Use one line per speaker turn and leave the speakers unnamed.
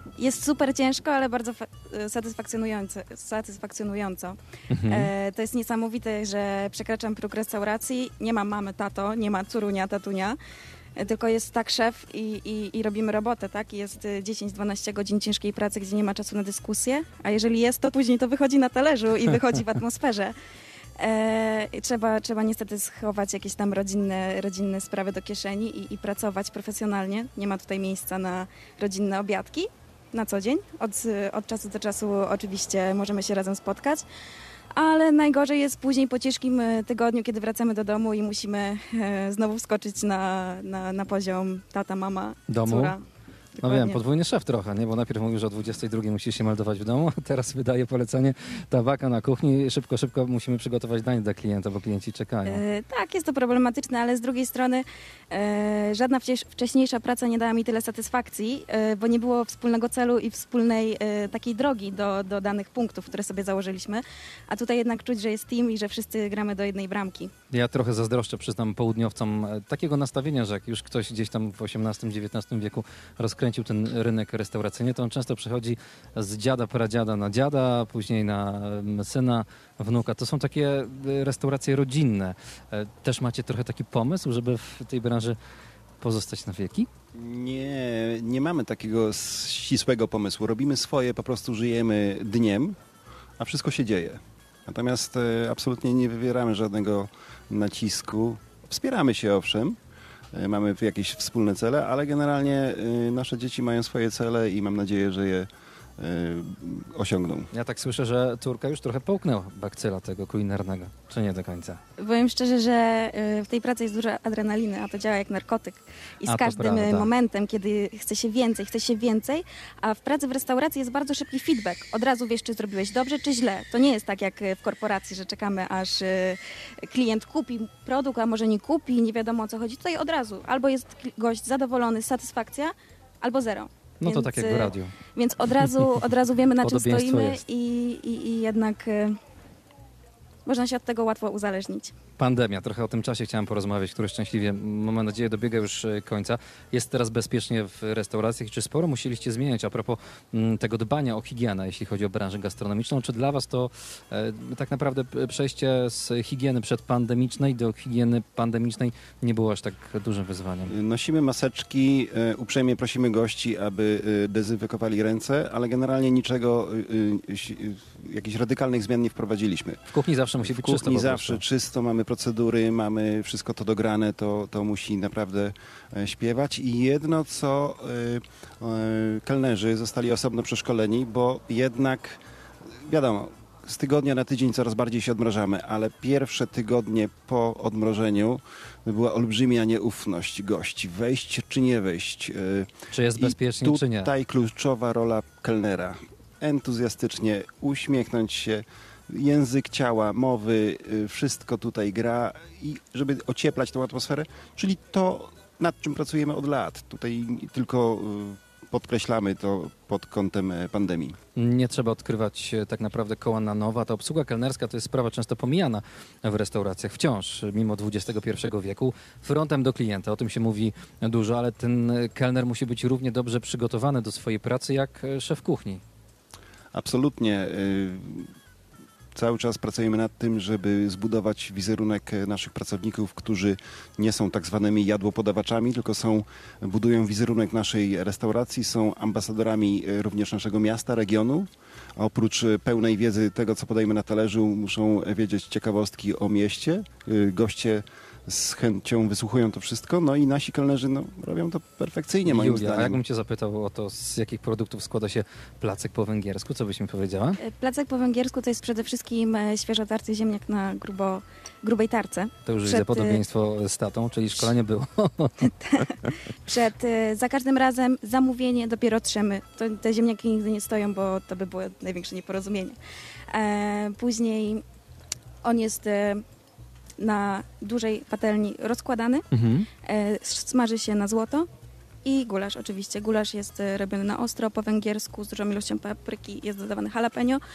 Jest super ciężko, ale bardzo fa- satysfakcjonująco. satysfakcjonująco.
Mhm.
E, to jest niesamowite, że przekraczam próg restauracji. Nie ma mamy, tato, nie ma curunia, tatunia. Tylko jest tak szef i, i, i robimy robotę, tak? I Jest e, 10-12 godzin ciężkiej pracy, gdzie nie ma czasu na dyskusję, a jeżeli jest, to później to wychodzi na talerzu i wychodzi w atmosferze. E, trzeba, trzeba niestety schować jakieś tam rodzinne, rodzinne sprawy do kieszeni i, i pracować profesjonalnie. Nie ma tutaj miejsca na rodzinne obiadki na co dzień. Od, od czasu do czasu oczywiście możemy się razem spotkać. Ale najgorzej jest później po ciężkim e, tygodniu, kiedy wracamy do domu i musimy e, znowu wskoczyć na, na, na poziom tata, mama,
Domu?
córa.
No wiem, podwójny szef trochę, nie? Bo najpierw mówił, że o 22 musisz się meldować w domu, a teraz wydaje polecenie tabaka na kuchni. Szybko, szybko musimy przygotować danie dla klienta, bo klienci czekają.
E, tak, jest to problematyczne, ale z drugiej strony e, żadna wcześ- wcześniejsza praca nie dała mi tyle satysfakcji, e, bo nie było wspólnego celu i wspólnej e, takiej drogi do, do danych punktów, które sobie założyliśmy. A tutaj jednak czuć, że jest team i że wszyscy gramy do jednej bramki.
Ja trochę zazdroszczę, przyznam, południowcom e, takiego nastawienia, że jak już ktoś gdzieś tam w XVIII-XIX wieku rozkręcił ten rynek restauracyjny, to on często przechodzi z dziada, pradziada na dziada, później na em, syna, wnuka. To są takie e, restauracje rodzinne. E, Też macie trochę taki pomysł, żeby w tej branży pozostać na wieki?
Nie, nie mamy takiego ścisłego pomysłu. Robimy swoje, po prostu żyjemy dniem, a wszystko się dzieje. Natomiast e, absolutnie nie wywieramy żadnego nacisku. Wspieramy się owszem, mamy jakieś wspólne cele, ale generalnie e, nasze dzieci mają swoje cele i mam nadzieję, że je e, osiągną.
Ja tak słyszę, że córka już trochę połknęła bakcyla tego kulinarnego, czy nie do końca?
Powiem szczerze, że y, w tej pracy jest dużo adrenaliny, a to działa jak narkotyk. I
A,
z
to
każdym y,
prawda.
momentem, kiedy chce się więcej, chce się więcej, a w pracy w restauracji jest bardzo szybki feedback. Od razu wiesz, czy zrobiłeś dobrze, czy źle. To nie jest tak jak y, w korporacji, że czekamy, aż y, klient kupi produkt, a może nie kupi, nie wiadomo o co chodzi. Tutaj od razu albo jest gość zadowolony, satysfakcja, albo zero.
No to
Więc,
tak jak w
y,
radiu.
Więc od razu, od razu wiemy, na czym stoimy i, i, i jednak y, można się od tego łatwo uzależnić.
Pandemia, trochę o tym czasie chciałem porozmawiać, który szczęśliwie, mam nadzieję, dobiega już e, końca. Jest teraz bezpiecznie w restauracjach. Czy sporo musieliście zmieniać a propos mm, tego dbania o higienę, jeśli chodzi o branżę gastronomiczną? Czy dla Was to e, tak naprawdę przejście z higieny przedpandemicznej do higieny pandemicznej nie było aż tak dużym wyzwaniem?
Nosimy maseczki, e, uprzejmie prosimy gości, aby e, dezynfekowali ręce, ale generalnie niczego, e, e, e, jakichś radykalnych zmian nie wprowadziliśmy.
W kuchni zawsze musi
W
być czysto
kuchni zawsze czysto, mamy procedury, mamy wszystko to dograne, to, to musi naprawdę e, śpiewać. I jedno, co e, e, kelnerzy zostali osobno przeszkoleni, bo jednak, wiadomo, z tygodnia na tydzień coraz bardziej się odmrażamy, ale pierwsze tygodnie po odmrożeniu była olbrzymia nieufność gości. Wejść czy nie wejść.
Czy jest
i
bezpiecznie, czy nie?
Tutaj kluczowa rola kelnera. Entuzjastycznie uśmiechnąć się, język ciała, mowy, y, wszystko tutaj gra i żeby ocieplać tą atmosferę, czyli to, nad czym pracujemy od lat. Tutaj tylko y, podkreślamy to pod kątem e, pandemii.
Nie trzeba odkrywać e, tak naprawdę koła na nowo. a Ta obsługa kelnerska to jest sprawa często pomijana w restauracjach wciąż, mimo XXI wieku. Frontem do klienta, o tym się mówi dużo, ale ten e, kelner musi być równie dobrze przygotowany do swojej pracy jak e, szef kuchni.
Absolutnie. Cały czas pracujemy nad tym, żeby zbudować wizerunek naszych pracowników, którzy nie są tak zwanymi jadłopodawaczami, tylko są, budują wizerunek naszej restauracji, są ambasadorami e, również naszego miasta, regionu. A oprócz pełnej wiedzy tego, co podajemy na talerzu, muszą wiedzieć ciekawostki o mieście. Y, Goście z chęcią wysłuchują to wszystko, no i nasi kelnerzy no, robią to perfekcyjnie moim
Julia, a
zdaniem.
jakbym cię zapytał o to, z jakich produktów składa się placek po węgiersku, co byś mi powiedziała?
E, Placek po węgiersku to jest przede wszystkim e, świeżo tarty ziemniak na grubo, grubej tarce.
To już
Przed,
widzę
y-
podobieństwo z tatą, czyli szkolenie było.
Przed, e, za każdym razem zamówienie, dopiero trzemy. To, te ziemniaki nigdy nie stoją, bo to by było największe nieporozumienie. E, później on jest na dużej patelni rozkładany,
Mhm.
e, smaży się na złoto I gulasz oczywiście. Gulasz jest e, robiony na ostro, po węgiersku, z dużą ilością papryki, jest dodawany jalapeno